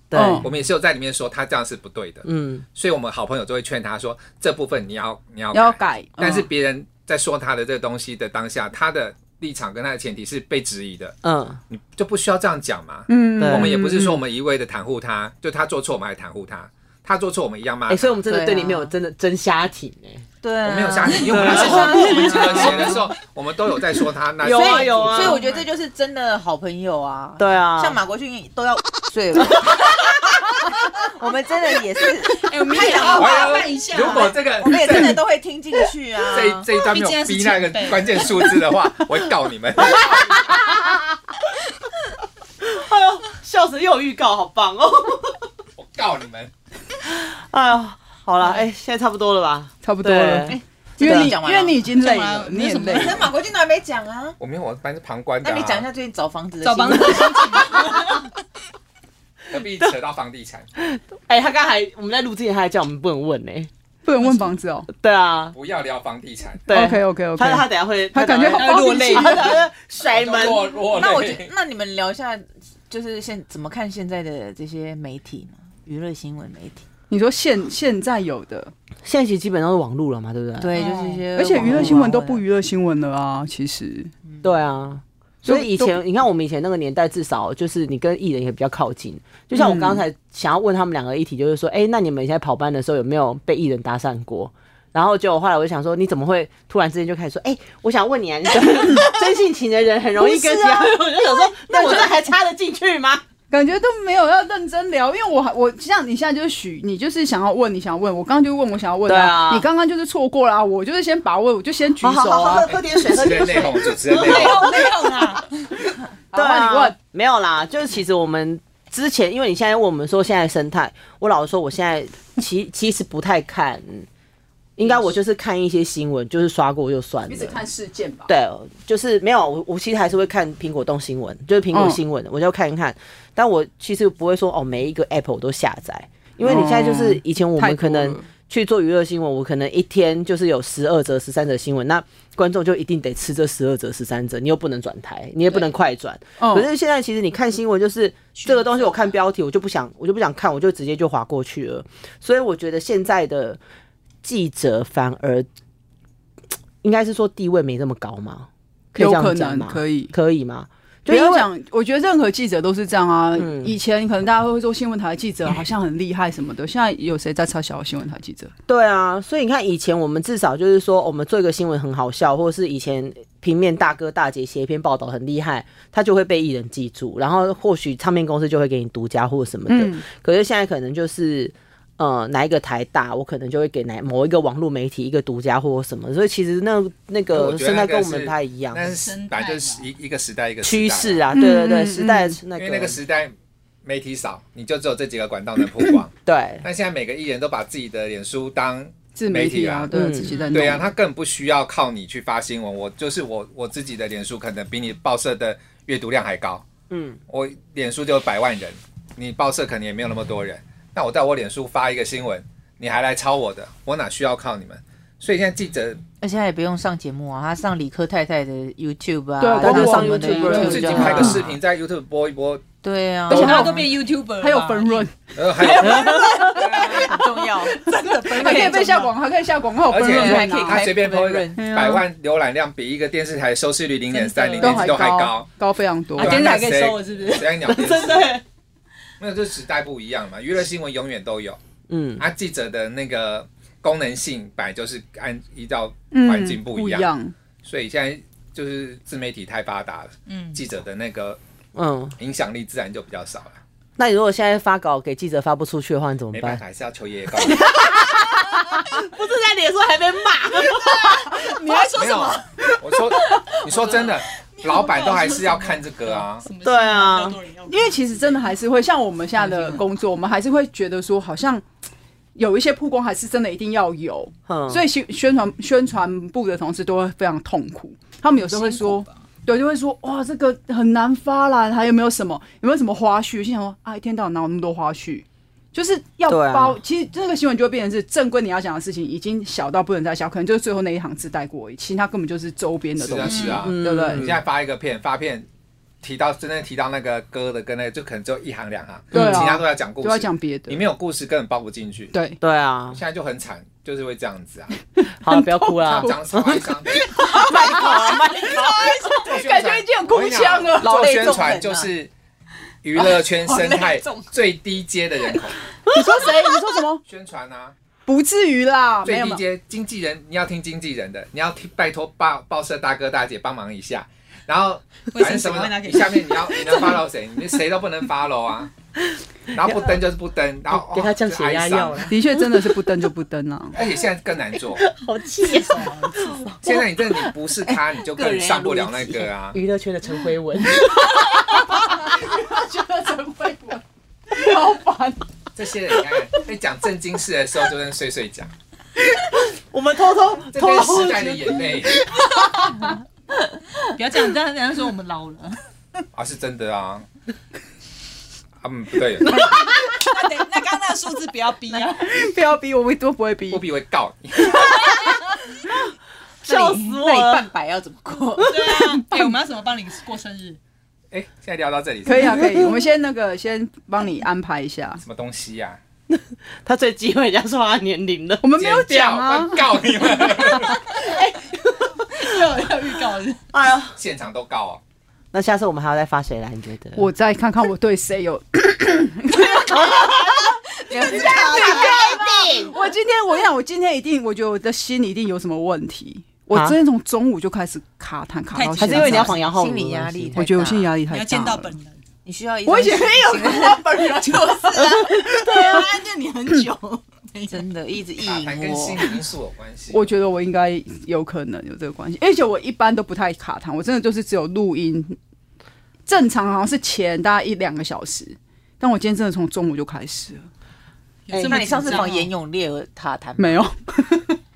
对，嗯我们也是有在里面说他这样是不对的。嗯，所以我们好朋友就会劝他说，这部分你要你要要改改，嗯但是别人在说他的这个东西的当下，他的立场跟他的前提是被质疑的，嗯，你就不需要这样讲嘛。嗯，对我们也不是说我们一味的袒护他，就他做错我们还袒护他，他做错我们一样骂哎、他。所以我们真的对对啊你没有真的真瞎挺哎、对啊，我没有下你，因为我们对啊是我们几个写的时候，我们都有在说他。那有啊所以有啊所以我觉得这就是真的好朋友啊。对啊像马国俊都要，所以 我们真的也是，哎，我们也我要要办一下。哎如果这个我们也真的这都会听进去啊。这这一段没有逼那个关键数字的话， 我会告你们。哎呦，笑死，又有预告，好棒哦！我告你们。哎呦，好了，哎、现在差不多了吧？嗯差不多了，哎因对，为你讲因完了为你已经累讲完了，了你也累没什那了，马国俊都还没讲啊，我没有，我反正旁观的、那啊。你讲一下最近找房子的找房心子得，的心情，何必扯到房地产？哎、他刚才我们在录之前，他还叫我们不能问呢、 不能问房子哦。对啊，不要聊房地产。 对 OK OK 他他 OK，等下会，他感觉等下好会落暴 哦泪，力他等下会甩门。落落泪那我觉那你们聊一下，就是现怎么看现在的这些媒体呢？娱乐新闻媒体，你说现现在有的，现在其实基本上是网路了嘛，对不对？对，哦就是一些，而且娱乐新闻都不娱乐新闻了啊，其实对啊，就所以以前你看我们以前那个年代，至少就是你跟艺人也比较靠近。就像我刚才想要问他们两个议题，就是说，哎、那你们以前在跑班的时候有没有被艺人搭讪过？然后就后来我就想说，你怎么会突然之间就开始说，哎、我想问你啊，你怎么 真性情的人很容易跟其他人？我就想说，啊那我这还插得进去吗？感觉都没有要认真聊，因为我还我像你现在就是许，你就是想要问你想要问，我刚刚就问我想要问的对啊你刚刚就是错过了啊，我就是先把握，我就先举手啊，喝点水主持人内讧，主持人内内讧。讧内 讧啊！好啊换你问，没有啦，就是其实我们之前，因为你现在问我们说现在生态，我老实说，我现在其其实不太看应该我就是看一些新闻，就是刷过就算你只了。看事件吧。对，就是没有我，我其实还是会看苹果动新闻，就是苹果嗯新闻，我就看一看。但我其实不会说哦，每一个 app 我都下载，因为你现在就是以前我太们可多能了去做娱乐新闻，我可能一天就是有十二则、十三则新闻，那观众就一定得吃这十二则、十三则，你又不能转台，你也不能快转。嗯可是现在其实你看新闻，就是这个东西，我看标题我就不想，我就不想看，我就直接就划过去了。所以我觉得现在的记者反而应该是说地位没这么高嘛，可以这有可样讲能吗？可以。可以吗？就就因要为讲，我觉得任何记者都是这样啊。嗯以前可能大家会说新闻台的记者好像很厉害什么的，现在有谁在抄小新闻台记者？对啊，所以你看，以前我们至少就是说，我们做一个新闻很好笑，或者是以前平面大哥大姐写一篇报道很厉害，他就会被艺人记住，然后或许唱片公司就会给你独家或什么的。嗯可是现在可能就是，呃，哪一个台大，我可能就会给哪某一个网络媒体一个独家或什么，所以其实那那我个觉得生那态个跟我们是不 太一样，但是本来就是一一个时代一个趋势啊，嗯对对对，嗯时代嗯那时代啊，个因为那个时代媒体少，你就只有这几个管道能曝 光。对，但现在每个艺人都把自己的脸书当自媒体媒啊，体对啊啊，嗯自己在弄。对啊，他更不需要靠你去发新闻。我就是我我自己的脸书可能比你报社的阅读量还高。嗯，我脸书就有百万人，你报社可能也没有那么多人。那我在我脸书发一个新闻，你还来抄我的，我哪需要靠你们？所以现在记者而且他也不用上节目啊，他上理科太太的 YouTube 啊，对啊他然后就上我们的 YouTube 了就对自啊己就拍个好视频在 YouTube 播一播，对啊，而且他他都变 YouTuber，还有分 润， 呃，还有很重要，真的分啊他可以被下广告，他可以下广告而分且润还啊可以他开随便播一个分润啊百万浏览量，比一个电视台收视率零点三、零都点还几都还高高。，高非常多啊。啊，电视台可以收我是不是？谁在鸟电视？真的，没有，这时代不一样嘛，娱乐新闻永远都有。嗯，啊，记者的那个功能性本来就是按依照环境嗯，不不一样，样。所以现在就是自媒体太发达了，嗯，记者的那个嗯，影响力自然就比较少了。那你如果现在发稿给记者发不出去的话，你怎么没办 办法，？还是要求爷爷高。不是在脸书还没骂，你还说没什有么？啊，我说，你说真的，老板都还是要看这个 啊。什么对啊比较多人要看因为其实真的还是会像我们现在的工作，我们还是会觉得说，好像有一些曝光还是真的一定要有，嗯，所以宣宣传宣传部的同事都会非常痛苦。他们有时候会说辛苦，吧对，就会说哇，这个很难发啦，还有没有什么有没有什么花絮？心想说啊，一天到晚哪有那么多花絮？就是要对啊包，其实这个新闻就会变成是正规你要讲的事情，已经小到不能再小，可能就是最后那一行字带过而已，其他根本就是周边的是东啊，西，是嗯啊。对不对？你现在发一个片，发片提到真正提到那个歌的跟那个，就可能只有一行两行，对啊其他都在讲故就要事，讲别你的，没有故事根本包不进去。对，对啊，现在就很惨，就是会这样 子啊。好了，不要哭啦像。张少一张，麦克啊，麦克感觉已经有哭腔啊了做宣传就是娱乐圈生态最低阶的人口你说谁？你说什么？宣传啊，不至于啦，啊没最有低嘛阶经纪人，你要听经纪人的，你要听拜托报报社大哥大姐帮忙一下。然后为反什正什么么会拿给你下面你要你能 follow 谁，你谁都不能 follow 啊。然后不登哦就是不登，然后给他降血压药了。。了，的确真的是不登就不登啊而且现在更难做，好气啊！现在你真的你不是他，你就个更人要上不录一了那个啊。 娱乐圈的陈辉文， 觉得陈慧文好烦，这些人你看在讲正经事的时候就跟碎碎讲， 我们偷偷这偷跟偷时代的眼泪不要这样，这样这样说我们老了。啊，是真的啊。啊嗯，不对，那等那刚刚那个数字不要逼啊，不要逼我，我都不会逼波。比会告你。笑死我那你了。半百要怎么过？ 对啊。哎，我们要怎么帮你过生日？ 哎，现在聊到这 里，可以啊，可以。我们先那个，先帮你安排一下。什么东西呀？他最忌讳人家说他年龄的我，们没有剪掉讲啊，我告你们，要要预告的，哎呀， 现场都告哦。那下次我们还要再发谁来？你觉得？我再看看我对谁 有。 我今天，我跟你讲，我今天一定，我觉得我的心里一定有什么问题。我啊今天从中午就开始卡痰，卡到现还太在。是因为你要仿杨浩心理压力太大我觉得我现在压力太大你了。要见到本人。 你需要一张我以前没有看 到本人，就是啊，对啊，暗恋你很久， 真的一直意打牌淫跟心我，理因素有关系。我觉得我应该有可能有这个关系，而且我一般都不太卡痰，我真的就是只有录音，正常好像是前大概一两个小时，但我今天真的从中午就开始了，有这么紧张那你上哦 次访严永烈而卡痰吗，没有，